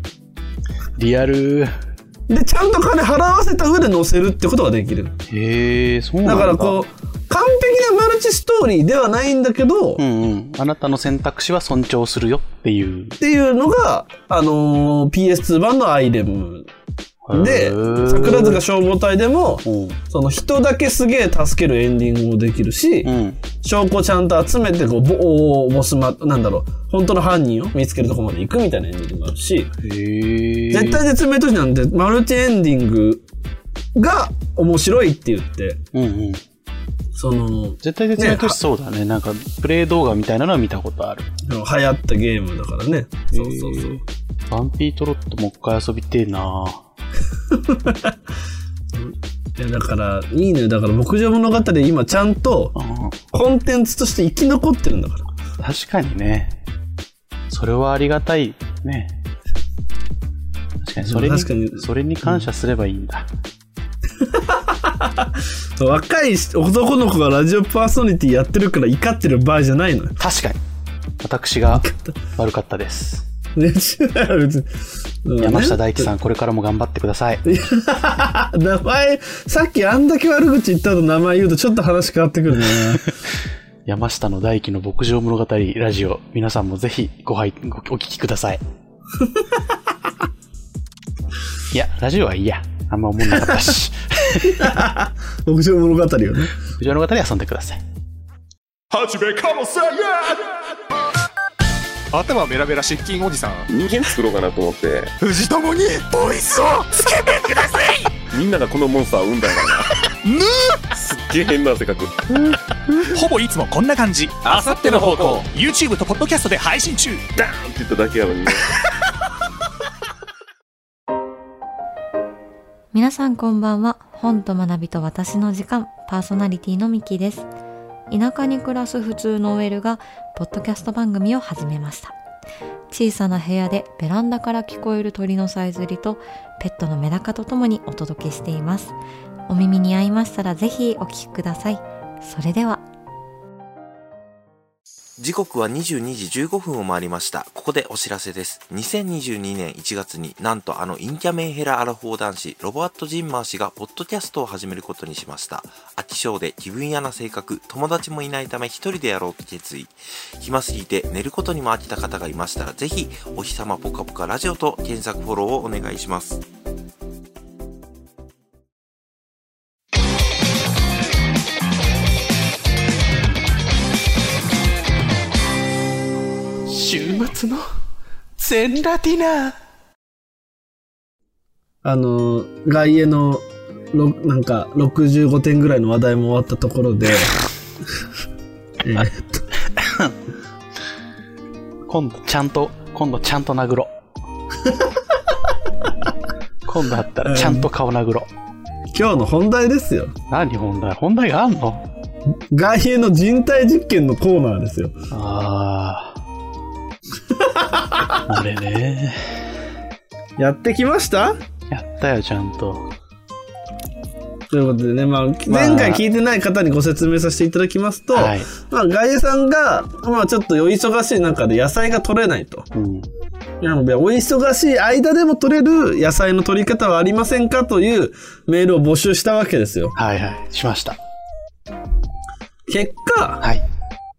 リアル。で、ちゃんと金払わせた上で乗せるってことができる。へえ、そうだなんだ。からこう、完璧なマルチストーリーではないんだけど、うっんうん。あなたの選択肢は尊重するよっていう。ていうのが、あのー PS2 版のアイレムへでー、桜塚消防隊でも、うん。その人だけすげえ助けるエンディングもできるし、うん。証拠ちゃんと集めて、こう、ボボスま、なんだろう、本当の犯人を見つけるとこまで行くみたいなエンディングもあるし、へえ。絶対絶命都市なんで、マルチエンディングが面白いって言って、うんうん。その、絶対絶命都市そうだね。なんか、プレイ動画みたいなのは見たことある。流行ったゲームだからね。そうそうそうへ。ーワンピートロットもう一回遊びてえないやだからいいのよだから牧場物語今ちゃんとうんコンテンツとして生き残ってるんだから確かにね。それはありがたいね。確かに、それに、確かにそれに感謝すればいいんだ。そう若い男の子がラジオパーソナリティやってるから怒ってる場合じゃない のよ確かに。私が悪かったです。ね別にうんね山下大輝さん、これからも頑張ってください。あ 名前さっきあんだけ悪口言ったと名前言うとちょっと話変わってくる ね山下の大輝の牧場物語ラジオ、皆さんもぜひご拝、ごお聞きください。いや、ラジオはいいや。あんま思んなかったし。牧場物語をね牧場物語遊んでください。始めかもせん頭ベラベラ失禁おじさん人間作ろうかなと思って藤友にボイスをつけてください みんながこのモンスターを産んだからなすっげえ変な性格ほぼいつもこんな感じあさっての方向 YouTube とポッドキャストで配信中ダーンって言っただけやのにね皆さんこんばんは本と学びと私の時間パーソナリティのミキです田舎に暮らす普通の OL がポッドキャスト番組を始めました小さな部屋でベランダから聞こえる鳥のさえずりとペットのメダカとともにお届けしていますお耳に合いましたらぜひお聞きくださいそれでは時刻は22時15分を回りました。ここでお知らせです。2022年1月になんとあのインキャメンヘラアラフォー男子ロバート・ジンマー氏がポッドキャストを始めることにしました。飽き性で気分屋な性格、友達もいないため一人でやろうと決意。暇すぎて寝ることにも飽きた方がいましたらぜひお日様ぽかぽかラジオと検索フォローをお願いします。週末の全ラティナー。あの外野のろなんか65点ぐらいの話題も終わったところで えーっと今度ちゃんと、今度ちゃんと殴ろう。今度あったらちゃんと顔殴ろう。今日の本題ですよ。何本題本題があんの外幣の人体実験のコーナーですよ。ああ。あれね。やってきましたやったよ、ちゃんと。ということでね、まあ、まあ前回聞いてない方にご説明させていただきますと、はい。まあ、外衛さんが、まあ、ちょっとお忙しい中で野菜が取れないと。うん。なので、お忙しい間でも取れる野菜の取り方はありませんかというメールを募集したわけですよ。はいはい。しました。結果、はい。